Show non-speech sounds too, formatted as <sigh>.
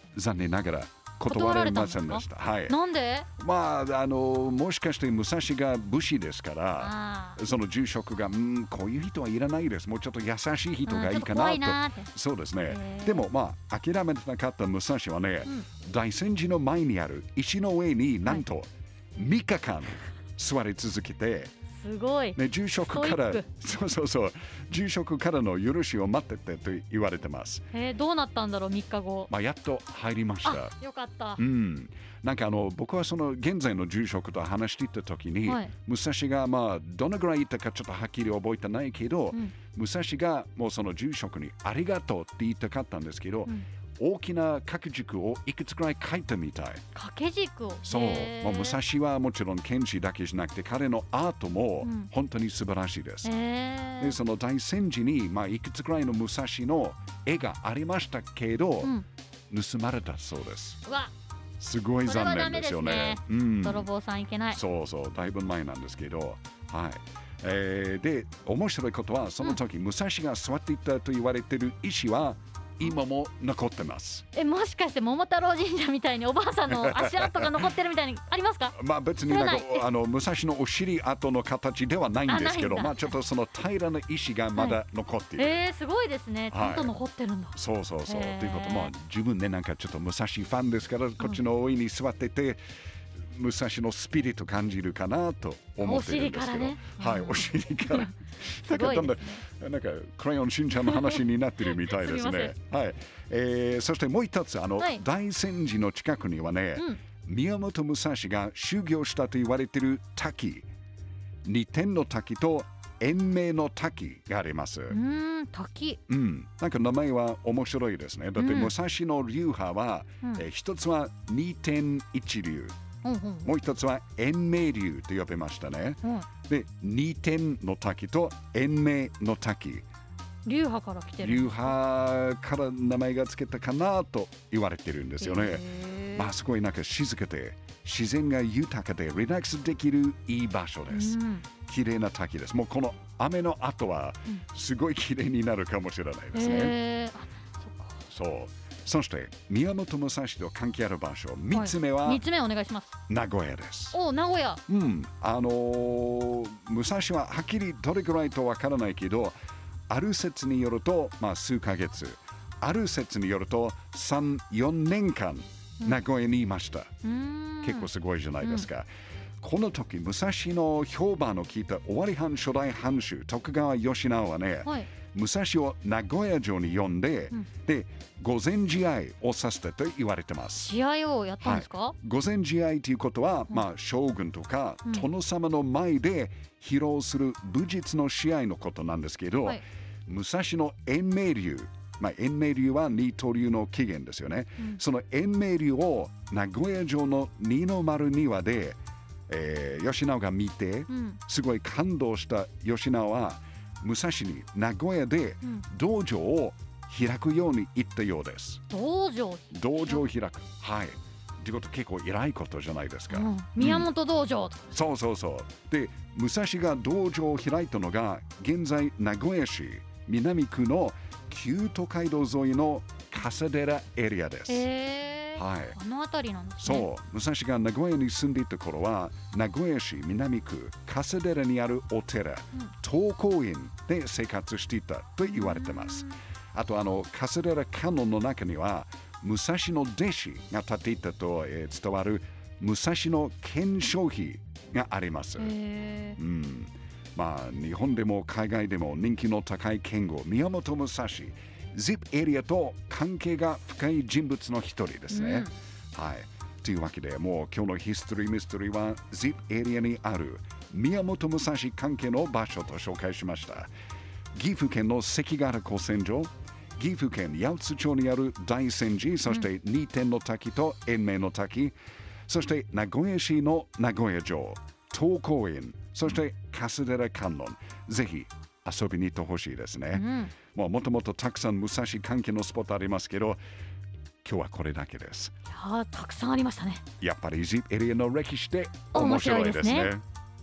残念ながら断られませんでしたはいなんでまああのもしかして武蔵が武士ですからあその住職が、うん、こういう人はいらないです。もうちょっと優しい人あがいいかうんちょっと怖いなと。なーってそうですねへ。ーでも、まあ、諦めてなかった武蔵はね、大仙寺の前にある石の上になんと3日間座り続けて、すごいね、住職からストイッ、そうそうそう、住職からの許しを待っててと言われてます。えー、どうなったんだろう3日後まあ、やっと入りましたあ。よかったうん、なんかあの僕はその現在の住職と話していた時に、はい武蔵がまあどのぐらいいたかちょっとはっきり覚えてないけど、うん武蔵がもうその住職にありがとうって言いたかったんですけど、うん大きな掛軸をいくつぐらい書いたみたい掛け軸をそう、へーまあ、武蔵はもちろん剣士だけじゃなくて彼のアートもうん本当に素晴らしいです、へでーその大戦時に、まあ、いくつぐらいの武蔵の絵がありましたけど、うん盗まれたそうですうわすごい残念ですよね。そうん泥棒さんいけないそうそう、だいぶ前なんですけど、はい。えーで、面白いことは、その時、武蔵が座っていたと言われている石は、今も残ってます。えもしかして桃太郎神社みたいにおばあさ <laughs> んの足跡が残ってるみたいにありますかまあ別になんか知らないあの武蔵のお尻跡の形ではないんですけど、あないんだまあちょっとその平らな石がまだ残っている。えー、すごいですねちゃんと残ってるんだ、そうそうそう。とへーいうことも、自分ね、なんかちょっと武蔵ファンですから、こっちの上に座ってて、武蔵のスピリット感じるかなと思っているんですけど、お尻からねはい、うんお尻から。すご <laughs> いなんかどでんすどねんなんかクレヨンしんちゃんの話になってるみたいです <laughs> すみね。はい、えーそしてもう一つあの、はい大仙寺の近くにはね、うん宮本武蔵が修行したと言われている滝二天の滝と延命の滝があります。うーん滝うん、なんか名前は面白いですね。だってうん武蔵の流派は、うんえー一つは二天一流、うんうんもう一つは延命流と呼びましたね。うんで、二天の滝と延命の滝。流派から来てる流派から名前がつけたかなと言われてるんですよね。へーまあすごいなんか静かで自然が豊かでリラックスできるいい場所です。うん綺麗な滝です。もうこの雨の後はすごい綺麗になるかもしれないですね。へーあそっかそう。そして宮本武蔵と関係ある場所3つ目は三つ目お願いします。名古屋です。お名古屋。うん、あのー武蔵ははっきりどれぐらいとわからないけど、ある説によると、まあ、数ヶ月、ある説によると3、4年間名古屋にいました、うーん結構すごいじゃないですか、この時武蔵の評判の聞いた尾張藩初代藩主徳川慶直はね、はい武蔵を名古屋城に呼んで、うんで御前試合をさせたと言われてます試合をやったんですか、御前試合ということは、まあ、将軍とかうん殿様の前で披露する武術の試合のことなんですけど、はい武蔵の延命流、まあ、延命流は二刀流の起源ですよね、うんその延命流を名古屋城の二の丸庭で、えー、吉直が見てうんすごい感動した吉直は武蔵に名古屋でうん道場を開くように言ったようです道場、道場を開くはいってこと結構偉いことじゃないですか、うん宮本道場とか、そうそうそう。で、武蔵が道場を開いたのが、現在名古屋市南区の旧都街道沿いの笠寺エリアです。へえ、はい。あの辺りなんですねそう、武蔵が名古屋に住んでいた頃は、名古屋市南区笠寺にあるお寺、東光院で生活していたと言われてます。あと、あの、笠寺観音の中には、武蔵の弟子が建ていたと、えー伝わる武蔵の顕彰碑があります。へえうん、まあ日本でも海外でも人気の高い剣豪宮本武蔵 ZIP エリアと関係が深い人物の一人ですね、はいというわけでもう今日のヒストリーミステリーは ZIP エリアにある宮本武蔵関係の場所と紹介しました岐阜県の関ヶ原古戦場岐阜県八百津町にある大仙寺そして二天の滝と延命の滝そして名古屋市の名古屋城東公園そして笠寺観音ぜひ遊びに行ってほしいですうね、んもうもともとたくさん武蔵関係のスポットありますけど今日はこれだけですいやーたくさんありましたねやっぱり ZIP エリアの歴史って面白いです面白いね。